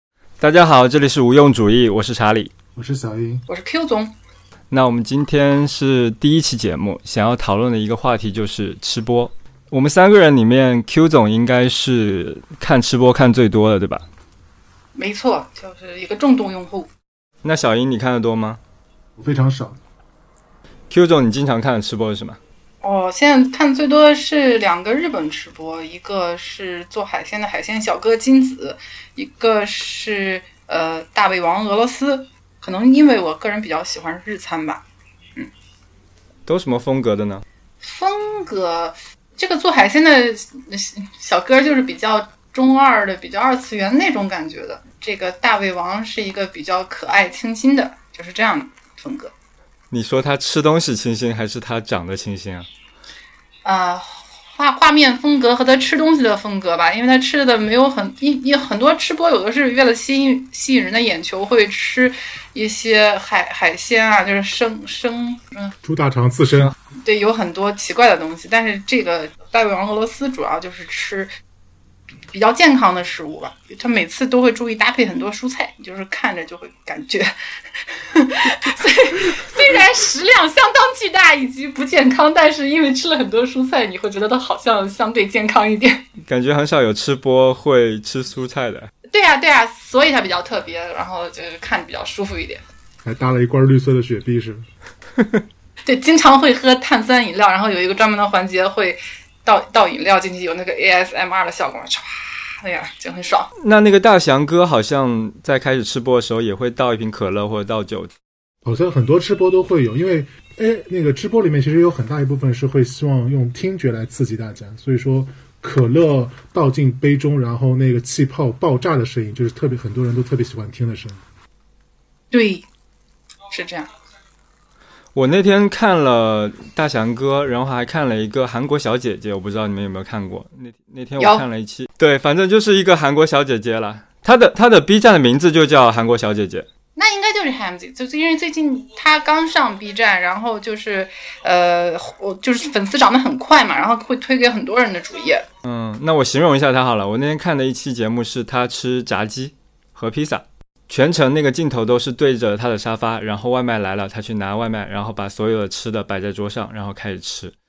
大家好，这里是无用主义，我是查理。我是小英，我是 Q 总，那我们今天是第一期节目，想要讨论的一个话题就是吃播。我们三个人里面，Q 总应该是看吃播看最多的，对吧？没错，就是一个重度用户。那小英你看的多吗我非常少。？Q 总你经常看的吃播是吗？哦，现在看最多的是两个日本吃播，一个是做海鲜的海鲜小哥金子，一个是呃大胃王俄罗斯。可能因为我个人比较喜欢日餐吧，嗯都什么风格的呢？风格这个做海鲜的小哥就是比较中二的，比较二次元那种感觉的。这个大胃王是一个比较可爱清新的，就是这样的风格。你说他吃东西清新，还是他长得清新啊？啊、画画面风格和他吃东西的风格吧，因为他吃的没有很，因因很多吃播有的是为了吸引吸引人的眼球，会吃一些海海鲜啊，就是生生，嗯，猪大肠刺身，对，有很多奇怪的东西。但是这个大胃王俄罗斯主要就是吃比比较健康的食物吧，他每次都会注意搭配很多蔬菜，你就是看着就会感觉，虽虽然食量相当巨大以及不健康，但是因为吃了很多蔬菜，你会觉得它好像相对健康一点。感觉很少有吃播会吃蔬菜的。对呀、对呀、所以它比较特别，然后就是看着比较舒服一点。还搭了一罐绿色的雪碧，是吧？对，经常会喝碳酸饮料，然后有一个专门的环节会倒倒饮料进去，有那个 ASMR 的效果，唰，那样就很爽。那那个大翔哥好像在开始吃播的时候也会倒一瓶可乐或者倒酒。好像很多吃播都会有，因为哎，那个吃播里面其实有很大一部分是会希望用听觉来刺激大家，所以说可乐倒进杯中，然后那个气泡爆炸的声音，就是特别很多人都特别喜欢听的声音。对，是这样。我那天看了大翔哥，然后还看了一个韩国小姐姐，我不知道你们有没有看过。那那天我看了一期，对，反正就是一个韩国小姐姐了。她的她的 B 站的名字就叫韩国小姐姐。那应该就是 Hamzy，就是因为最近他刚上 B 站，然后就是呃，我就是粉丝涨得很快嘛，然后会推给很多人的主页。嗯，那我形容一下她好了。我那天看的一期节目是她吃炸鸡和披萨，全程那个镜头都是对着他的沙发，然后外卖来了，他去拿外卖，然后把所有的吃的摆在桌上，然后开始吃。